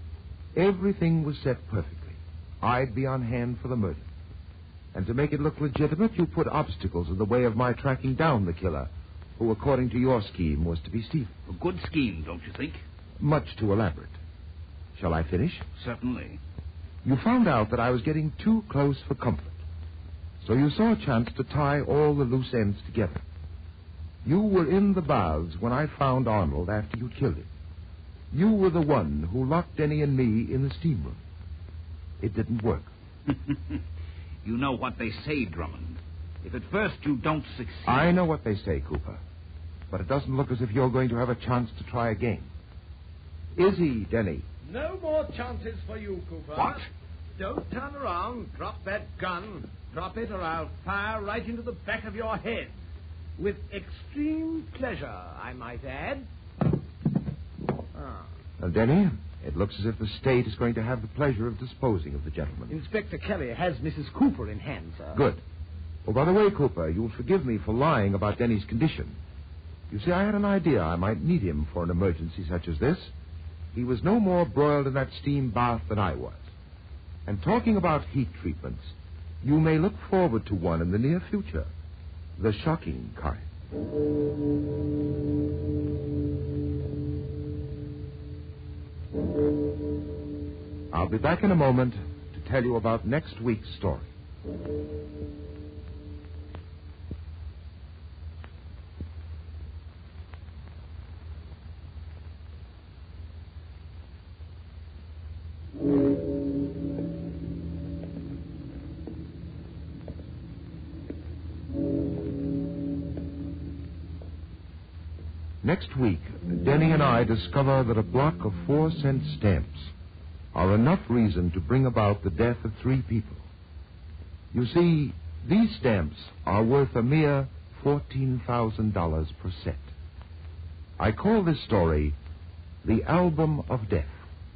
Everything was set perfectly. I'd be on hand for the murder. And to make it look legitimate, you put obstacles in the way of my tracking down the killer, who, according to your scheme, was to be Stephen. A good scheme, don't you think? Much too elaborate. Shall I finish? Certainly. You found out that I was getting too close for comfort. So you saw a chance to tie all the loose ends together. You were in the baths when I found Arnold after you killed him. You were the one who locked Denny and me in the steam room. It didn't work. you know what they say, Drummond. If at first you don't succeed. I know what they say, Cooper. But it doesn't look as if you're going to have a chance to try again. Is he, Denny? No more chances for you, Cooper. What? Don't turn around. Drop that gun. Drop it, or I'll fire right into the back of your head. With extreme pleasure, I might add. Ah. Now, Denny, it looks as if the state is going to have the pleasure of disposing of the gentleman. Inspector Kelly has Mrs. Cooper in hand, sir. Good. Oh, by the way, Cooper, you'll forgive me for lying about Denny's condition. You see, I had an idea I might need him for an emergency such as this. He was no more broiled in that steam bath than I was. And talking about heat treatments, you may look forward to one in the near future. The shocking kind. I'll be back in a moment to tell you about next week's story. Next week, Denny and I discover that a block of four cent stamps are enough reason to bring about the death of three people. You see, these stamps are worth a mere $14,000 per set. I call this story The Album of Death.